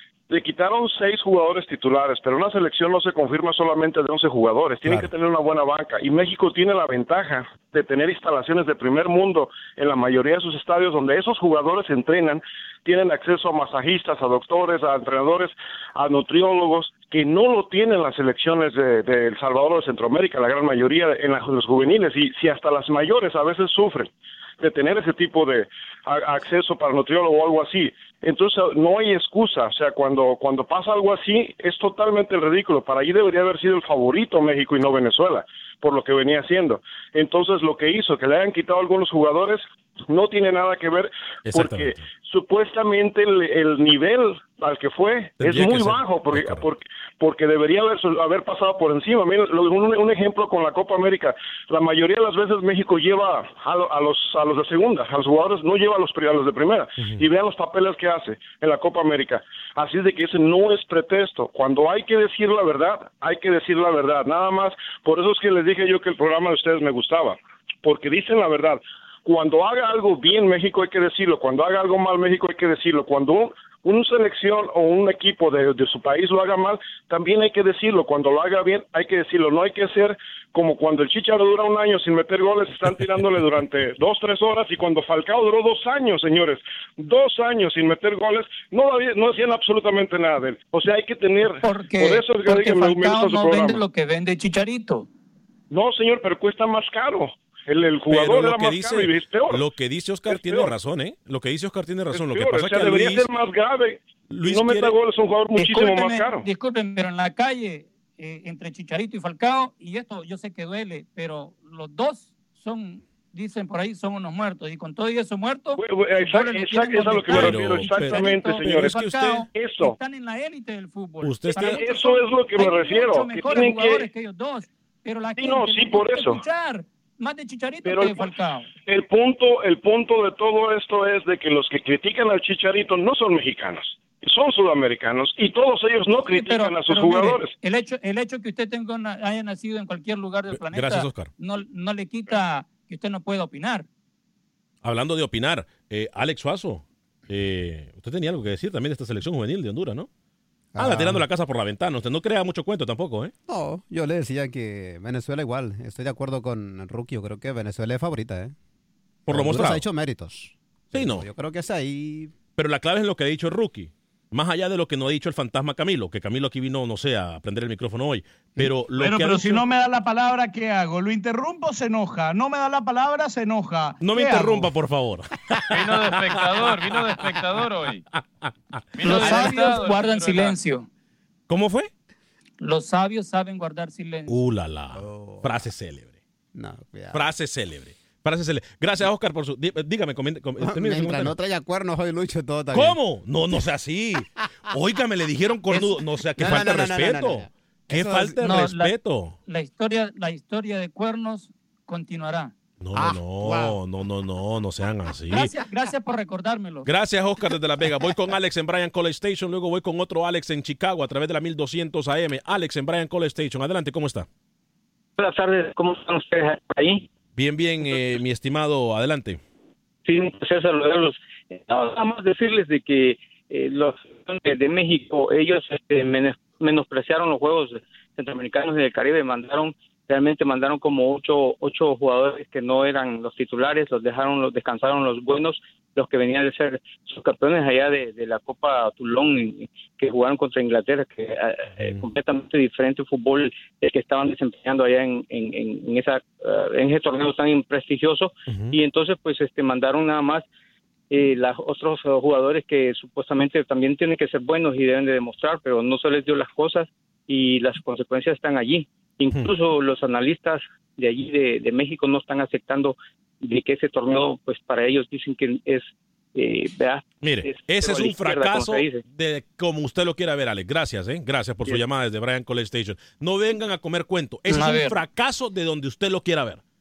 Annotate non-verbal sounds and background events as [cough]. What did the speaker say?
le quitaron seis jugadores titulares, pero una selección no se confirma solamente de 11 jugadores, tienen Claro. que tener una buena banca y México tiene la ventaja de tener instalaciones de primer mundo en la mayoría de sus estadios donde esos jugadores entrenan, tienen acceso a masajistas, a doctores, a entrenadores, a nutriólogos que no lo tienen las selecciones de, de El Salvador o de Centroamérica, la gran mayoría en la- los juveniles y si hasta las mayores a veces sufren de tener ese tipo de a- acceso para nutriólogo o algo así. Entonces no hay excusa, o sea, cuando cuando pasa algo así es totalmente ridículo. Para allí debería haber sido el favorito México y no Venezuela, por lo que venía haciendo. Entonces lo que hizo que le hayan quitado algunos jugadores no tiene nada que ver porque supuestamente el, el nivel al que fue Tendría es muy bajo porque, porque porque debería haber, haber pasado por encima. Miren, lo- un, un ejemplo con la Copa América, la mayoría de las veces México lleva a, lo- a los a los de segunda, a los jugadores no lleva a los, a los de primera y vean los papeles que hace en la Copa América. Así es de que ese no es pretexto. Cuando hay que decir la verdad, hay que decir la verdad. Nada más, por eso es que les dije yo que el programa de ustedes me gustaba, porque dicen la verdad. Cuando haga algo bien México hay que decirlo, cuando haga algo mal México hay que decirlo, cuando un- una selección o un equipo de, de su país lo haga mal, también hay que decirlo, cuando lo haga bien hay que decirlo, no hay que ser como cuando el Chicharo dura un año sin meter goles, están tirándole durante [laughs] dos, tres horas y cuando Falcao duró dos años, señores, dos años sin meter goles, no, había- no hacían absolutamente nada de él. O sea, hay que tener, Porque, por eso es que porque me- Falcao no programa. vende lo que vende Chicharito. No, señor, pero cuesta más caro. El, el Pero jugador lo era que, más dice, caro y es peor. lo que dice Oscar Es tiene peor. razón, ¿eh? Lo que dice Oscar tiene razón. Es Lo que peor, pasa o sea, es que debería Luis, ser más grave. Luis no meta quiere- goles es un jugador muchísimo más caro. discúlpeme, pero en la calle, eh, entre Chicharito y Falcao, y esto yo sé que duele, pero los dos son, dicen por ahí, son unos muertos. Y con todo y eso muertos, Bueno, bueno, sus exact- goles los exact- tienen es a lo que me refiero, exactamente, y señores. Es que usted- Eso. Están en la élite del fútbol. Usted está- Eso son- es lo que me refiero, que mejores tienen que- jugadores que ellos dos. Pero la Sí, gente no, sí, por eso. escuchar más de Chicharito Pero que el- de Falcao. El punto, el punto de todo esto es de que los que critican al Chicharito no son mexicanos, son sudamericanos y todos ellos no critican pero- a sus pero mire, jugadores. el hecho, el hecho que usted tenga una- haya nacido en cualquier lugar del planeta Gracias, Oscar. No, no le quita que usted no pueda opinar. hablando de opinar, eh, Alex Suazo, eh, usted tenía algo que decir también de esta selección juvenil de Honduras, ¿no? Anda Ah. tirando la casa por la ventana. Usted no crea mucho cuento tampoco, ¿eh? No, yo le decía que Venezuela igual. Estoy de acuerdo con rookie. Yo creo que Venezuela es favorita, ¿eh? Por lo Honduras mostrado. ha hecho méritos. Sí, no. Yo creo que es ahí. Pero la clave es lo que ha dicho rookie. Más allá de lo que no ha dicho el fantasma Camilo, que Camilo aquí vino, no sé, a prender el micrófono hoy. Pero lo Bueno, que ha pero dicho- si no me da la palabra, ¿qué hago? ¿Lo interrumpo? Se enoja. No me da la palabra, se enoja. No me interrumpa, por favor. [laughs] Vino de espectador, vino de espectador hoy. Vino Los sabios guardan silencio. ¿Cómo fue? Los sabios saben guardar silencio. Uh, la, la. Oh. Frase célebre. No, cuidado. Frase célebre. Frase célebre. Gracias, Oscar, por su... dí- Dígame, comente, com- su Mientras comentario. no traiga cuernos hoy, Lucho, todo está bien. ¿Cómo? No, no sea así. [laughs] Óigame, le dijeron cornudo. No sea, No, no, falta de no, no, no, respeto. no, no. Qué Eso es- falta de No, la- respeto. La historia, la historia de cuernos continuará. No, Ah, no, wow. no, no, no, no sean así. Gracias, gracias por recordármelo. Gracias, Oscar, desde Las Vegas. Voy con Alex en Bryan College Station, luego voy con otro Alex en Chicago a través de la 1200 AM. Alex en Bryan College Station. Adelante, ¿cómo está? Buenas tardes, ¿cómo están ustedes ahí? Bien, bien, eh, mi estimado, adelante. Sí, placer saludarlos. Eh, Nada más decirles de que eh, los de, de México, ellos este, menos- menospreciaron los Juegos Centroamericanos y del Caribe, mandaron realmente mandaron como ocho, ocho jugadores que no eran los titulares, los dejaron, los descansaron los buenos, los que venían de ser subcampeones allá de, de la Copa Toulon, que jugaron contra Inglaterra, que eh, eh, completamente diferente fútbol el que estaban desempeñando allá en, en, en- esa, eh, en ese torneo tan prestigioso, y entonces pues este mandaron nada más eh, los otros jugadores que supuestamente también tienen que ser buenos y deben de demostrar, pero no se les dio las cosas y las consecuencias están allí. Incluso los analistas de allí de, de México no están aceptando de que ese torneo, pues para ellos dicen que es, eh, ¿verdad? Mire, Es ese es un fracaso como de como usted lo quiera ver, Alex. Gracias, ¿eh? Gracias por su Bien. llamada desde Brian College Station. No vengan a comer cuento. Ese A es un ver. fracaso de donde usted lo quiera ver.